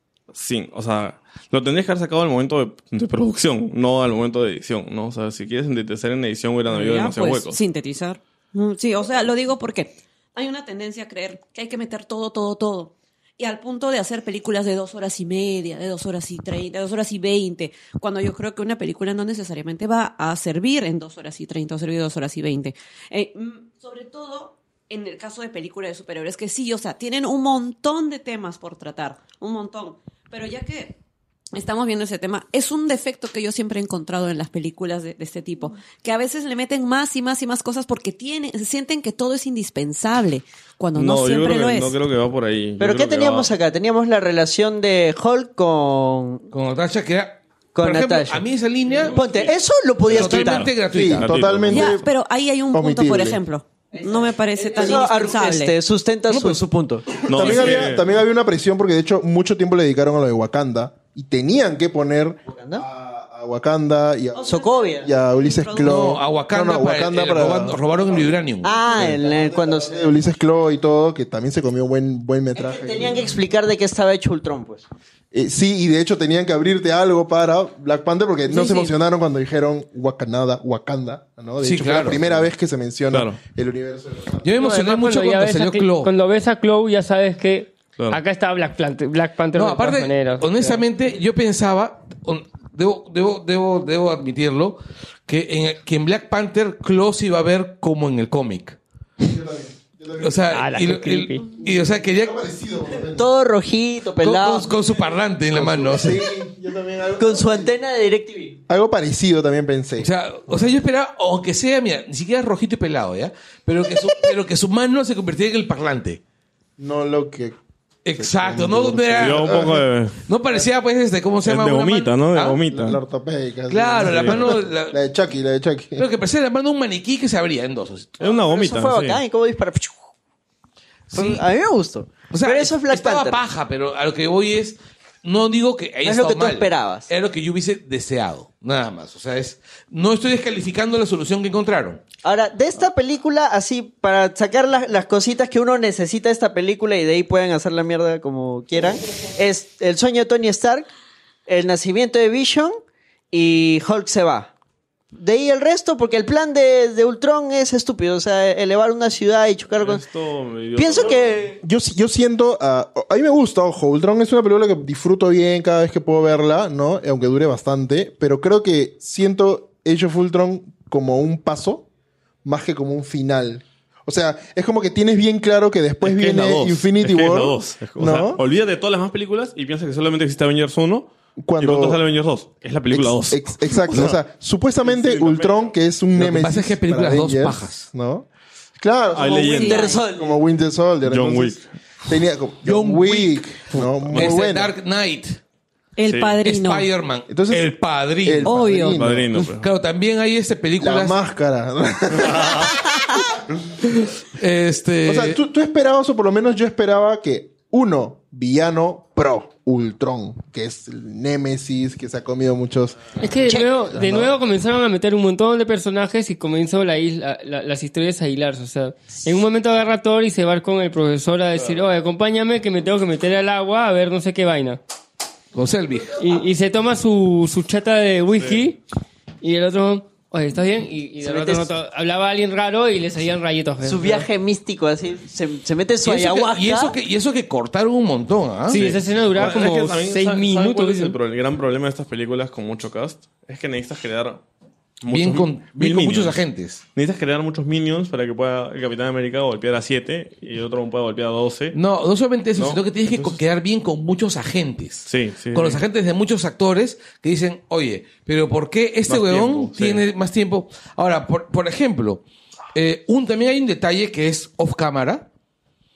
sin, o sea, lo tendrías que haber sacado al momento de, de producción, no al momento de edición, ¿no? O sea, si quieres sintetizar en edición hubieran habido Ya, demasiados pues, huecos. sintetizar. Mm, Sí, o sea, lo digo porque hay una tendencia a creer que hay que meter todo, todo, todo. Y al punto de hacer películas de dos horas y media, de dos horas y treinta, de dos horas y veinte, cuando yo creo que una película no necesariamente va a servir en dos horas y treinta, o servir dos horas y veinte. Eh, mm, sobre todo en el caso de películas de superhéroes, que sí, o sea, tienen un montón de temas por tratar, un montón. Pero ya que Estamos viendo ese tema. Es un defecto que yo siempre he encontrado en las películas de, de este tipo, que a veces le meten más y más y más cosas porque tienen, sienten que todo es indispensable, cuando no, yo siempre creo lo que, es. no creo que va por ahí. Yo Pero creo ¿qué que teníamos va- acá? Teníamos la relación de Hulk con. Con Natasha que era... Con por ejemplo, Natasha. a mí esa línea... Ponte, eso lo podías quitar. Totalmente gratuita. Sí, Gratuito. totalmente. Ya, pero ahí hay un punto, por Omitible. ejemplo. No me parece tan Eso ar- indispensable. este, sustenta pues, su, su punto. No, también, es que- había, también había una presión porque de hecho mucho tiempo le dedicaron a lo de Wakanda y tenían que poner a, a Wakanda y a, Sokovia. y a Ulises No, Claw. No, a Wakanda, No, no, a Wakanda para, para- roban- robaron el Vibranium. Ah, en el- cuando. de Ulises Claw y todo, que también se comió buen, buen metraje. Tenían que explicar de qué estaba hecho Ultron, pues. Eh, sí, y de hecho tenían que abrirte algo para Black Panther porque no Sí, se sí. emocionaron cuando dijeron Wakanda, Wakanda, ¿no? De Sí, hecho, fue claro. la primera vez que se menciona Claro. el universo. de los Panther. Yo me emocioné Además, mucho ya cuando ves a salió Cl- Claw. Cuando ves a Chloe ya sabes que Claro. acá está Black, Plant- Black Panther. No, de todas aparte, maneras. honestamente, yo pensaba, on- debo, debo, debo, debo admitirlo, que en, que en Black Panther Claw se iba a ver como en el cómic. O sea, Ala, y, qué lo- Ah, creepy. y- y, o sea, quería con, Parecido, por lo menos. Todo rojito, pelado. con- con su parlante en la mano. Sí, yo también algo, Con su antena de DirecTV. algo parecido también pensé. O sea, o sea, yo esperaba, aunque sea, mira, ni siquiera rojito y pelado, ¿ya? Pero que su, pero que su mano se convirtiera en el parlante. no lo que Exacto, no, no, era- Yo un poco de, no parecía, pues, este, ¿cómo se es llama? de Una man- gomita, ¿no? De ¿Ah? gomita. la, la ortopédica. Claro, sí. la mano... la, La, de Chucky, la de Chucky. lo que parecía la mano de un maniquí que se abría en dos. Es una gomita. Eso fue sí. bacán, y cómo dispara. Sí. A mí me gustó. O sea, pero eso es Black estaba Panther. paja, pero a lo que voy es. No digo que haya Es lo estado que tú mal. esperabas. Era lo que yo hubiese deseado, nada más. O sea, es, no estoy descalificando la solución que encontraron. Ahora, de esta película, así, para sacar las, las cositas que uno necesita de esta película y de ahí pueden hacer la mierda como quieran, es el sueño de Tony Stark, el nacimiento de Vision y Hulk se va. De ahí el resto, porque el plan de, de Ultron es estúpido, o sea, elevar una ciudad y chocar con... Esto me dio Pienso dolor. que... Yo, si- yo siento, ah, a mí me gusta, ojo, Ultron es una película que disfruto bien cada vez que puedo verla, ¿no? Aunque dure bastante, pero creo que siento Age of Ultron como un paso más que como un final. O sea, es como que tienes bien claro que después Es que es la Pues viene dos, Infinity es que es War. la dos. Es- o sea, ¿no? olvídate de todas las más películas y piensa que solamente existe Avengers 1 Cuando... Y pronto cuando... sale Avengers 2. Es la película Ex- 2. ex- exacto. o sea, supuestamente sí, Ultron, que es un Lo que Nemesis pasa es que para películas dos Avengers, pajas. ¿No? Claro. Hay como leyendas. Winter- Winter Soldier. Como Winter Soldier. John entonces, Tenía como John John Wick. ¿no? Muy Este bueno. Dark Knight, El Sí. padrino. Spider-Man, Entonces- El Padrino. El Obvio. Padrino. Padrino, pues. Claro, también hay este La películas. máscara. Este, o sea, tú, tú esperabas, o por lo menos yo esperaba que uno, villano pro, Ultron, que es el Némesis, que se ha comido muchos. Es que de nuevo, de nuevo comenzaron a meter un montón de personajes y comenzó la isla, la- las historias a hilarse. O sea, en un momento agarra a Thor y se va con el profesor a decir, oye, acompáñame que me tengo que meter al agua a ver no sé qué vaina. con Selvig. Y, y se toma su, su chata de whisky y el otro, oye, ¿estás bien? Y, y Se de mete rato en rato hablaba alguien raro y le salían rayitos. ¿verdad? Su viaje místico, así. Se, se mete su Y eso que- ayahuasca. Y eso que, y eso que cortaron un montón, ¿ah? Sí, esa escena duraba Bueno, es que como también, seis ¿saben- saben cuál minutos. es el, pro- el gran problema de estas películas con mucho cast es que necesitas crear muchos, Bien con, mil bien con minions. muchos agentes. Necesitas crear muchos minions para que pueda el Capitán América golpear a 7 y el otro pueda golpear a 12. No, no solamente eso, No, sino que tienes que entonces- quedar bien con muchos agentes. Sí, sí, Con sí. los agentes de muchos actores que dicen, oye, pero ¿por qué este Más huevón tiempo, sí. tiene más tiempo? Ahora, por, por ejemplo, eh, un, también hay un detalle que es off cámara,